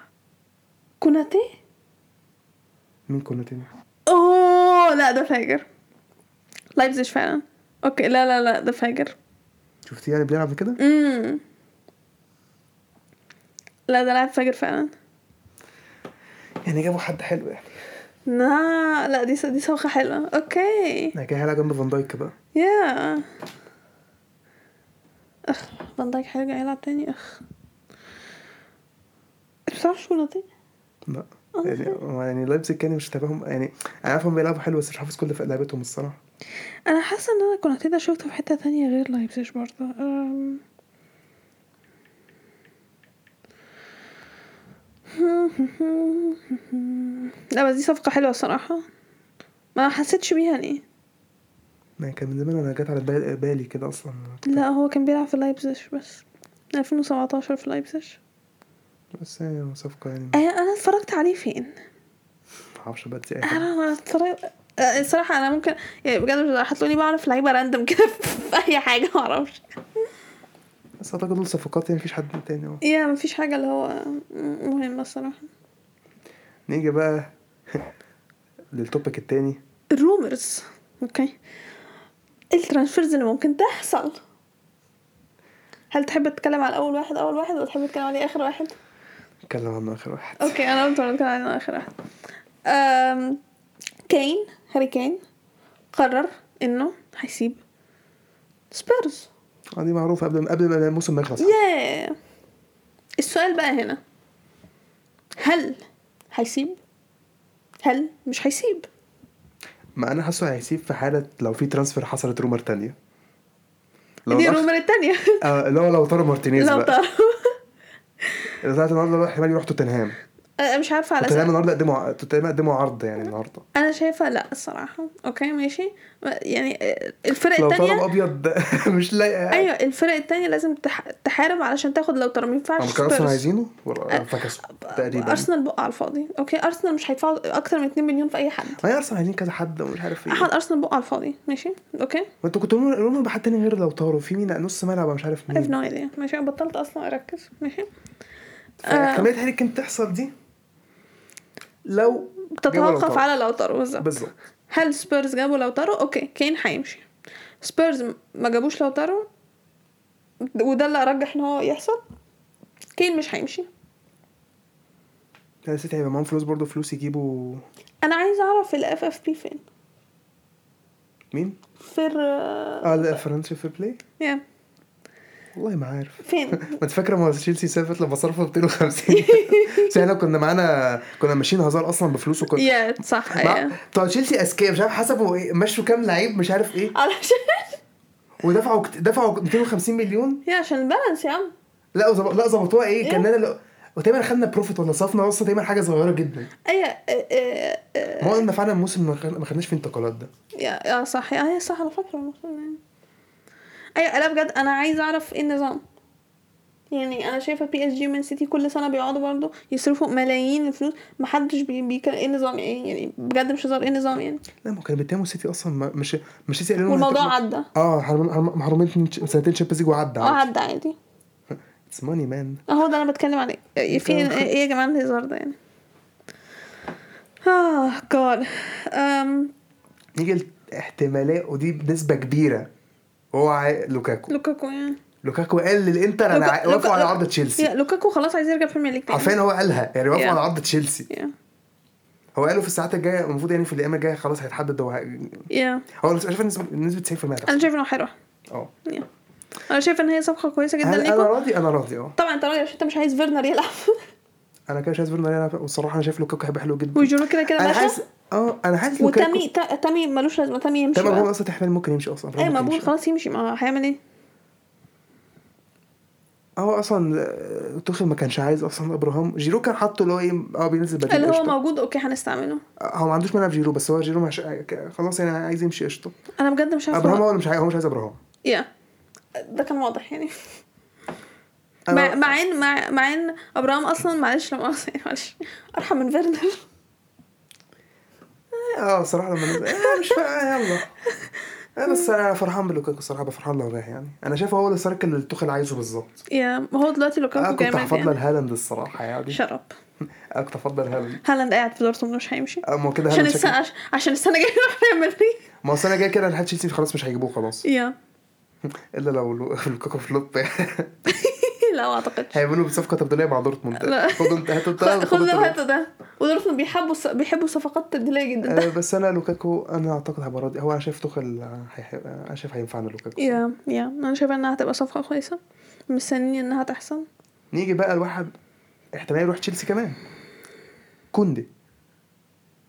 كوناتي مين كنا تاني؟ اوه لا ده فاجر لايبزيج فعلا اوكي لا لا لا ده فاجر شفتيه يعني بيلعب كده؟ امم لا ده لاعب فاجر فعلا يعني جابوا حد حلو يعني لا لا دي دي صوخه حلوه اوكي يعني كان هيلعب جنب فان دايك بقى يا اخ فان دايك هيرجع يلعب تاني اخ بتعرفش شو نطيق لا آه. يعني يعني لايبزيج كان مش تابعهم يعني انا عارف هم بيلعبوا حلو بس مش حافظ كل لعبتهم الصراحه انا حاسه ان انا كنت ده شفته في حته تانية غير لايبزيج برضه أم. لا بس دي صفقه حلوه الصراحه ما حسيتش بيها ليه يعني كان من زمان انا جت على بال- بالي كده اصلا لا هو كان بيلعب في لايبزيج بس 2017 في لايبزيج بس يعني صفقه يعني أه، انا اتفرجت عليه فين ما اعرفش بقى دي أي حاجة. انا ما اتفرج آه، الصراحه انا ممكن يعني بجد مش هتلاقوني بعرف لعيبه راندم كده في اي حاجه ما اعرفش بس اعتقد دول صفقات يعني مفيش حد تاني اهو يا مفيش حاجه اللي هو مهمه الصراحه نيجي بقى للتوبيك التاني الرومرز اوكي الترانسفيرز اللي ممكن تحصل هل تحب تتكلم على اول واحد اول واحد ولا تحب تتكلم عليه اخر واحد نتكلم عن اخر واحد اوكي انا قلت هنتكلم عن اخر واحد أم، كين هاري كين قرر انه هيسيب سبيرز اه دي معروفه قبل ما- قبل ما الموسم ما يخلص ياه السؤال بقى هنا هل هيسيب هل مش هيسيب ما انا حاسه هيسيب في حاله لو في ترانسفير حصلت رومر تانية لو دي الأخ- الرومر التانية آه لو لو طارو مارتينيز لو بقى تعرف اللي طلعت النهارده راح احتمال يروح توتنهام أنا مش عارفه على توتنهام اساس النهارده قدموا توتنهام قدموا عرض يعني النهارده انا شايفه لا الصراحه اوكي ماشي يعني الفرق لو طلب التانية ابيض مش لاقي ايوه الفرق التانية لازم تح- تحارب علشان تاخد لو ترى ما هم ينفعش كانوا اصلا سبيرز. عايزينه ولا- فكسوا تقريبا ارسنال بقى على الفاضي اوكي ارسنال مش هيدفعوا اكتر من 2 مليون في اي حد ما هي ارسنال عايزين كذا حد ومش عارف ايه احد ارسنال بقى على الفاضي ماشي اوكي ما انتوا كنتوا قولوا- قولوا لهم بحد تاني غير لو طاروا في مين نص ملعب أنا مش عارف I have مين no idea ماشي انا بطلت اصلا اركز ماشي آه. فاحتماليه هاري كين تحصل دي لو جابوا لو تتوقف طاروا. على لوتارو بالظبط بالظبط هل سبيرز جابوا لوتارو اوكي كين هيمشي سبيرز ما جابوش لوتارو وده اللي ارجح ان هو يحصل كين مش هيمشي انا نسيت هيبقى معاهم فلوس برضه فلوس يجيبوا انا عايزه اعرف الاف اف بي فين مين؟ في آه. اه لا فرنسي في بلاي يا والله ما عارف فين ما انت فاكره ما تشيلسي سافرت لما صرفوا 250 بس احنا كنا معانا كنا ماشيين هزار اصلا بفلوسه كنا يا صح مع- يا بتوع تشيلسي اذكياء مش عارف حسبوا ايه مشوا كام لعيب مش عارف ايه علشان ودفعوا كت- دفعوا 250 مليون يا عشان البالانس يا عم لا وزب... لا ظبطوها ايه إيه؟ كان انا لو... وتقريبا خدنا بروفيت ونصفنا اصلا تقريبا حاجه صغيره جدا ايوه آه، آه، آه، ما هو ان فعلا الموسم ما خد- ما خدناش فيه انتقالات ده يا يا صح يا هي صح انا فاكره المفروض يعني ايوه لا بجد انا عايزه اعرف ايه النظام يعني انا شايفه بي اس جي ومان سيتي كل سنه بيقعدوا برضه يصرفوا ملايين الفلوس محدش بي- بيتكلم ايه النظام يعني يعني بجد مش هزار ايه النظام يعني لا ما هو كانوا بيتهموا السيتي اصلا ما مش مش سيتي قالوا لهم والموضوع هتبقى- عدى اه محرومين- محروم- محرومين من سنتين تشامبيونز ليج وعدى اه عادي عدى عادي اتس ماني مان اهو ده انا بتكلم عليه إيه- في تمام. ايه يا جماعه الهزار ده يعني اه جاد أم، نيجي لاحتمالات ودي بنسبه كبيره هو لوكاكو لوكاكو يعني لوكاكو قال للانتر انا لوكا- ع- وافقوا لوكا- على لوكا- عرض تشيلسي يا لوكاكو خلاص عايز يرجع بريمير ليج تاني. حرفيا هو قالها يعني وافقوا Yeah. على عرض تشيلسي يا هو قالوا في الساعات الجايه المفروض يعني في الايام الجايه خلاص هيتحدد هو يا هو انا شايف نسبه نسبه 90% هتحصل. انا شايف انه هيروح اه يا. انا شايفه ان هي صفقه كويسه جدا هل انا ليكم راضي انا راضي اه طبعا انت راجل عشان انت مش عايز فيرنر يلعب انا كده يعني مش عايز فيرنر يلعب والصراحه انا شايف لوكاكو هيبقى حلو جدا وجيرو كده كده انا ماشي حاسس اه انا حاسس لوكاكو وتامي تا- تامي ملوش لازمه تامي يمشي تمام هو بقى اصلا احتمال ممكن يمشي اصلا ايوه ممكن مقبول يمشي. خلاص يمشي ما هو هيعمل ايه هو اصلا آه، توخيل ما كانش عايز اصلا ابراهام جيرو كان حاطه اللي هو ايه اه بينزل بديل اللي هو قشطة. موجود اوكي هنستعمله آه، هو ما عندوش مانع في جيرو بس هو جيرو مش خلاص يعني عايز يمشي قشطه انا بجد مش عارفه ابراهام هو- هو اللي مش عايز هو مش عايز ابراهام يا ده كان واضح يعني أنا- مع مع ان مع, مع ان ابراهام اصلا معلش لا مؤاخذه يعني معلش ارحم من فيرنر اه بصراحه لما نزل آه، مش فاهم يلا آه، بس انا فرحان بلوكاكو الصراحه ببقى فرحان لو جه يعني انا شايف هو اللي السرك اللي توخيل عايزه بالظبط يا ما هو دلوقتي انا لوكاكو آه، كنت جامد هفضل يعني هالاند الصراحه يعني شرب انا كنت هفضل هالاند هالاند قاعد في دورتموند مش هيمشي اما كده عشان هالاند شكله- السنه عش- عشان السنه الجايه يروح ريال مدريد ما هو السنه الجايه كده لحد تشيلسي خلاص مش هيجيبوه خلاص يا الا لو لو- لوكاكو فلوب لا ما اعتقدش هيعملوا بصفقه تبديليه مع دورتموند لا. خدوا انت هاتوا خد ده، خد ده طيب، خدوا وهات ده ودورتموند بيحبوا الص- بيحبوا الصفقات التبديليه جدا آه، بس انا لوكاكو انا اعتقد هبقى راضي هو انا شايف توخيل آه، هيح- آه، انا شايف هينفعنا لوكاكو يا يا انا شايفه انها هتبقى صفقه كويسه مستنيين انها تحصل نيجي بقى لواحد احتمال يروح تشيلسي كمان كوندي